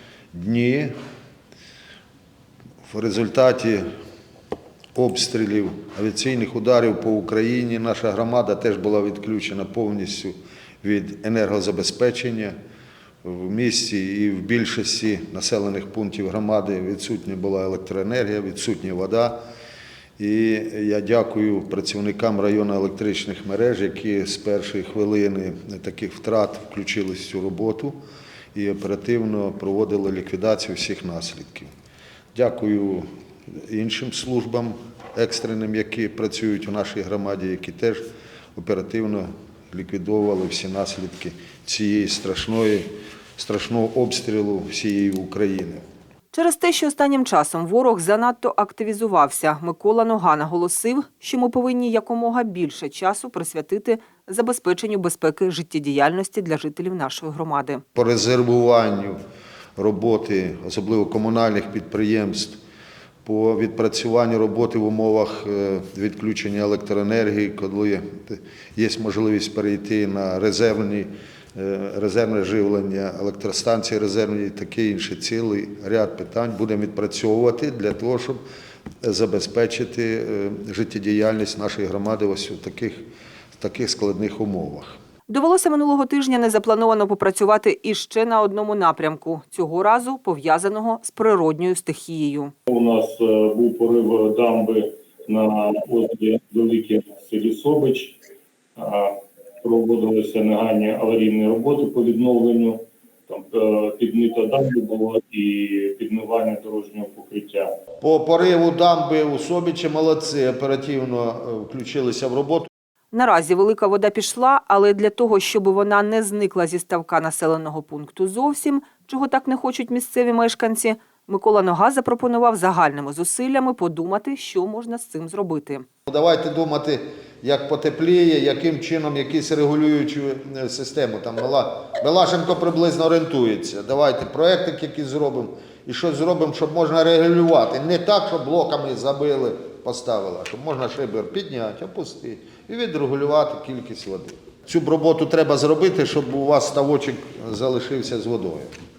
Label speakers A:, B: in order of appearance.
A: дні. В результаті обстрілів, авіаційних ударів по Україні наша громада теж була відключена повністю від енергозабезпечення. В місті і в більшості населених пунктів громади відсутня була електроенергія, відсутня вода. І я дякую працівникам району електричних мереж, які з першої хвилини таких втрат включились в цю роботу і оперативно проводили ліквідацію всіх наслідків. Дякую іншим службам екстреним, які працюють у нашій громаді, які теж оперативно ліквідовували всі наслідки цієї страшної, страшного обстрілу всієї України.
B: Через те, що останнім часом ворог занадто активізувався, Микола Нога наголосив, що ми повинні якомога більше часу присвятити забезпеченню безпеки життєдіяльності для жителів нашої громади.
A: по резервуванню роботи, особливо комунальних підприємств, по відпрацюванню роботи в умовах е, відключення електроенергії, коли є можливість перейти на резервні, е, резервне живлення, електростанції резервні таке інше. Цілий ряд питань будемо відпрацьовувати для того, щоб забезпечити е, життєдіяльність нашої громади ось у таких, таких складних умовах.
B: Довелося минулого тижня незаплановано попрацювати іще на одному напрямку, цього разу пов'язаного з природньою стихією.
C: У нас е, був порив дамби на озері Велике в селі Собич. Проводилися негайні аварійні роботи по відновленню. Там е, підмита дамби було і підмивання дорожнього покриття.
A: По пориву дамби у Собічі молодці оперативно е, включилися в роботу.
B: Наразі велика вода пішла, але для того, щоб вона не зникла зі ставка населеного пункту зовсім, чого так не хочуть місцеві мешканці, Микола Нога запропонував загальними зусиллями подумати, що можна з цим зробити.
A: Давайте думати, як потепліє, яким чином якісь регулюючу е, систему. Там Милашенко приблизно орієнтується. Давайте проекти якісь зробимо і щось зробимо, щоб можна регулювати. Не так, щоб блоками забили, поставили, а щоб можна шибер підняти, опустити і відрегулювати кількість води. Цю роботу треба зробити, щоб у вас ставочок залишився з водою.